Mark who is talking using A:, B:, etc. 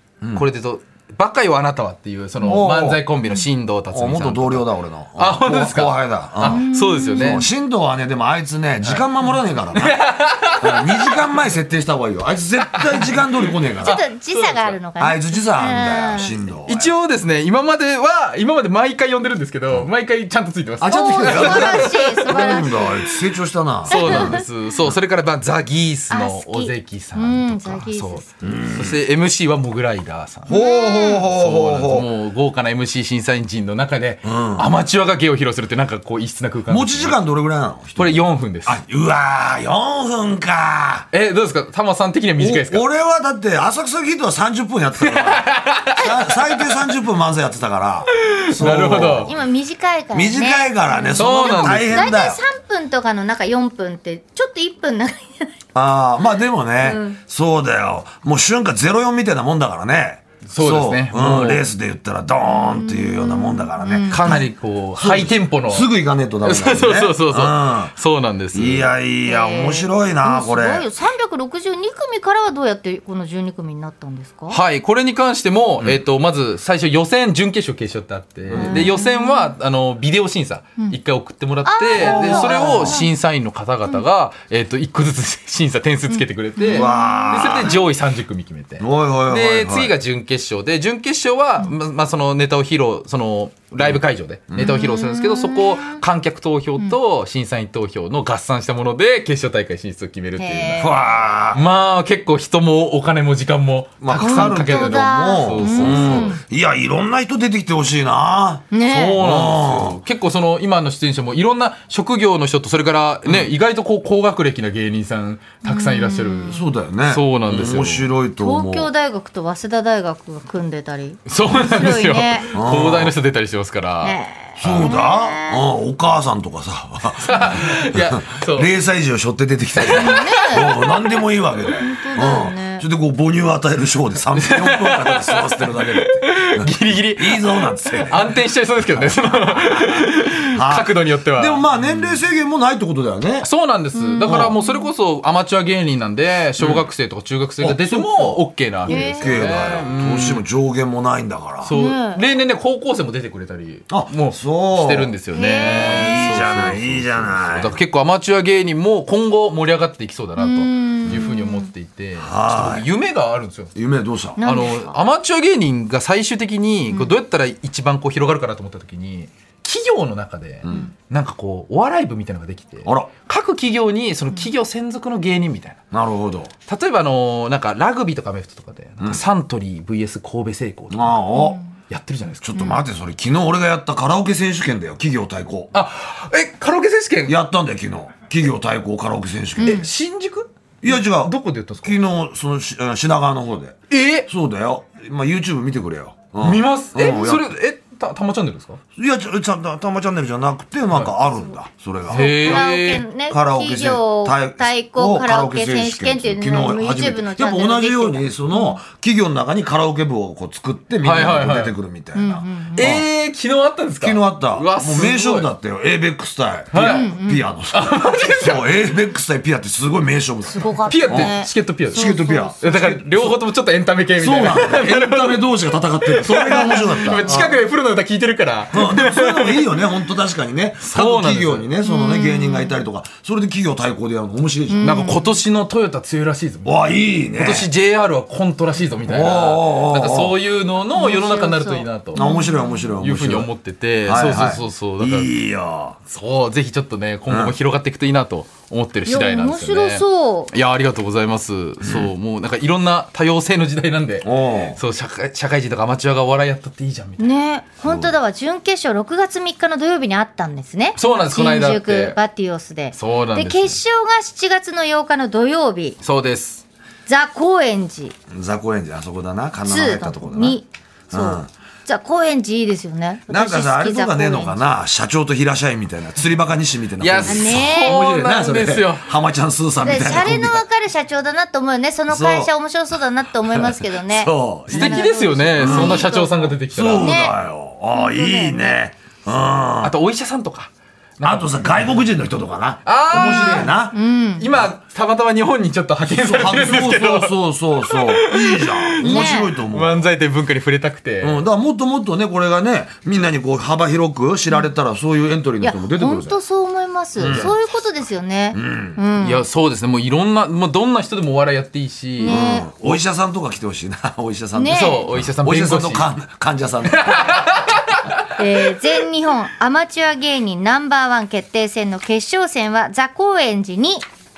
A: ーこれでと、バカよあなたはっていう、その
B: おー
A: 漫才コンビの新藤達
B: あ
A: 美さんとか。
B: 元同僚だ俺の
A: あ本当ですか
B: 後輩だうん
A: あ、そうですよね。
B: そう進藤はねでもあいつね時間守らねえからな2時間前設定した方がいいよあいつ絶対時間通り来ねえか
C: ちょっ
B: ら
C: と時差があるのか
B: あ
C: ない
B: つ時差あんだ
C: う
B: よ
C: ん
B: 進藤
A: 一
B: 応
A: 応ですね、今までは、今まで毎回呼んでるんですけど、毎回ちゃんとついてます。
B: あちゃんと来てる
C: 素晴らしい素晴
B: な
C: ら
B: ん
C: しい
B: だあいつ成長したな
A: そうなんです。そう、それから、まあ、ザ・ギース
C: あ
A: の
C: 好き
A: 尾関さんとか、
C: うんザギース
A: そう
C: 好
A: そして MC はモグライダーさん。
B: ほうほうほ
A: そうなん
B: う
A: で
B: ほ
A: す
B: うほう
A: もう豪華な MC 審査員陣の中で、アマチュアが芸を披露するってなんかこう異質な空間
B: 持ち時間どれぐらいなの
A: これ4分です
B: あうわー4分か
A: えどうですかタマさん的には短いですか
B: お俺はだって浅草キッドは30分やってたからさ 最低30分漫才やってたからそう
A: なるほど
C: 今短いからね
B: 短いからね
A: そ
B: そううな
A: なんんで
B: 大
A: す
B: 変
C: 大
B: だ
C: 体
B: よ
C: 3分とかの中4分ってちょっと1分長いじゃない
B: ああまあでもね、そうだよもう瞬間04みたいなもんだからね
A: そうですね
B: そう
A: も
B: う、
A: うん
B: レースで言ったらドーンっていうようなもんだからね、
A: かなりこう、ハイテンポの。
B: すぐ行かねえとダメだ
A: そ
B: よ
A: う
B: ね
A: そうそうそう。
B: ん
A: そうなんです。
B: いやいや面白いなこれ
C: すごいよ362組からはどうやってこの12組になったんですか
A: はい、これに関しても、えっ、と、まず最初予選、準決勝、決勝ってあって、で、予選は、あの、ビデオ審査、一回送ってもらって、で、それを審査員の方々が、えっ、と、一個ずつ 審査点数つけてくれて、で、そ
B: わー
A: れで上位30組決めて。
B: おいおいおいおい
A: で、次が準決勝で、準決勝は、ま、まあ、そのネタを披露、その、ライブ会場でネタを披露するんですけど、そこを観客投票と審査員投票の合算したもので決勝大会進出を決めるっていうような
C: へー
B: ふわー
A: まあ結構人もお金も時間も
B: まあ
A: たくさんかけて
B: かかるけど
A: も
B: も
A: そうそうそう
B: いやいろんな人出てきてほしいな
A: そう
C: ね
A: なんですよ結構その今の出演者もいろんな職業の人とそれからね、意外とこう高学歴な芸人さんたくさんいらっしゃる、
B: そうだよね
A: そうなんですよ
B: 面白いと思う
C: 東京大学と早稲田大学が組んでたり
A: そうなんですよ、
C: 面白い ね
A: 東大の人出たりしますから、
B: そうだ、うん、お母さんとかさ
A: いやそう
B: 0歳児を背負って出てきたり、うん何でもいいわけで
C: 本当だよね
B: うん、それでこう母乳を与えるショーで3分4分間だけ吸わせてるだけで
A: ギリギリ
B: いいぞ なんつって
A: 暗転しちゃいそうですけ どねその角度によっては
B: でもまあ年齢制限もないってことだよね
A: そうなんです。だからもうそれこそアマチュア芸人なんで、小学生とか中学生が出ても OK なわけですよ
B: OK だよ
A: ね。
B: 年も上限もないんだから
A: そう
B: い
C: ね。
A: 例年ね、高校生も出てくれたり、
B: あ
A: もう
B: そう
A: してるんですよね。
B: いじゃないいいじゃ
A: だ
B: ない
A: から結構アマチュア芸人も今後盛り上がっていきそうだなというふうに思っていて、ちょっと
B: は
A: 僕夢があるんですよ。
B: い夢どうした
A: あのアマチュア芸人が最終的にこうどうやったら一番こう広がるかなと思った時に企業の中でなんかこうお笑い部みたいなのができて
B: あら
A: 各企業にその企業専属の芸人みたいな。
B: なるほど
A: 例えばあのなんかラグビーとかアメフトとかでなんかサントリー VS 神戸製鋼と
B: あ
A: か
B: あお
A: やってるじゃないです
B: ち
A: か、
B: ょっと待ってそれ昨日俺がやったカラオケ選手権だよ企業対抗
A: あえカラオケ選手権
B: やったんだよ昨日企業対抗カラオケ選手権
A: え新宿
B: いや違う
A: どこでやったんです
B: 昨
A: か
B: 日そのしあ品川の方で
A: え
B: そうだよまあ YouTube 見てくれよ、うん
A: 見ますえ、
B: うんやっ
A: それえたたまチャンネルですか
B: いやちょちゃんとたまチャンネルじゃなくてなんかあるんだ、それが
C: カラオケ
A: へ
C: ね
B: カラオケ
C: 企業対抗カラオケ選手権っていうのを
B: 昨日初め
C: YouTube
B: て
C: のチ
B: や
C: ャ
B: っ
C: ンネル
B: ぱ同
C: で
B: じよう
C: できて
B: にその企業の中にカラオケ部をこう作ってみんな
A: はいは
B: がこ
A: い
B: う
A: はい
B: 出てくるみたいな、
A: ええー、昨日あったんですか
B: 昨日あった
A: うわ
B: もう名勝負だ
A: っ
B: ったよ ABEX 対ピア,、
A: はい
B: ピアのそう ABEX 対ピアってすごい名勝負だ
C: すごかった
A: ピアっ
C: ね
A: てチケットピアです
B: チケットピア
A: えだから両方ともちょっとエンタメ系み
B: そう
A: たいな
B: なんだエンタメ同士が戦ってるそれが面白か った
A: 今近くでプロの歌聞いてるから
B: うんでもそういうのもいいよね、本当確かにね。各
A: そうなん
B: 企
A: ですよ
B: 業にね、そのね、芸人がいたりとか、それで企業対抗でやるの面白いじゃん。
A: なんか今年のトヨタ強いらしいぞ
B: わあ、いいね。
A: 今年 JR はコントらしいぞみたいな
B: おーおーおー
A: なんかそういうのの世の中になるといいなと
B: あ面白い面白い面白い。
A: いうふうに思ってて
B: はい
A: そう
B: はい
A: そうそうそうだから
B: いいよ。
A: そうぜひちょっとね今後も広がっていくといいなと思ってる次第なんですよね
C: いや面白そう
A: いやありがとうございますそうもうなんかいろんな多様性の時代なんで
B: おう
A: そう社会社会人とかアマチュアがお笑いやったっていいじゃんみたいな
C: ね本当だわ準決勝6月3日の土曜日にあったんですね
A: そうなんですこの
C: 新
A: 間あって
C: 宿バティオスで
A: そうなんです
C: 決勝が7月の8日の土曜日
A: そうです
C: ザ・高円寺
B: 雑魚園じゃあそこだな。カンナが入ったとこ
C: 2
B: だな。
C: にそう、
B: うん
C: ザ・高円寺いいですよね
B: なんかさ、あれとかねえのか
C: な
B: な社長と平社員みたいな、釣りバカ西みたいな。
A: いや
B: コンビ
C: ね
B: 面
A: そ
B: 白
A: う
B: いな、
A: な
B: そ
A: ん
B: れ。
A: ですよ
B: 浜ちゃんスーさんみ
C: で
B: たいな
C: シャ
B: コン
C: レ
B: ビ
C: のわかる社長だなと思うよねその会社面白そうだなと思いますけどね
B: そう。
A: 素敵ですよねそんな社長さんが出てきた
B: そう
A: ら
B: だよ。ああ、いいね。うん。
A: あとお医者さんとか
B: あとさ、外国人の人とかな。
A: あー
B: 面白いな。
A: 今たまたま日本にちょっと派遣されてるんですけど
B: そうそうそうそうそういいじゃん面白いと思う、
A: 漫才という文化に触れたくて、
B: うん、だからもっともっとねこれがねみんなにこう幅広く知られたらそういうエントリ
C: い
B: ーの
C: や
B: 人も出てくる
C: 本
B: じゃん
C: 当そう思います、そういうことですよね、
A: いやそうですねもういろんなもうどんな人でもお笑いやっていいし、
B: お医者さんとか来てほしいな お医者さんと
C: ね
B: か
A: そうお医者さん
B: お医
A: 弁
B: 者
A: 護士
B: さんとか患者さん
C: えー全日本アマチュア芸人ナンバーワン決定戦の決勝戦はザ・高円寺に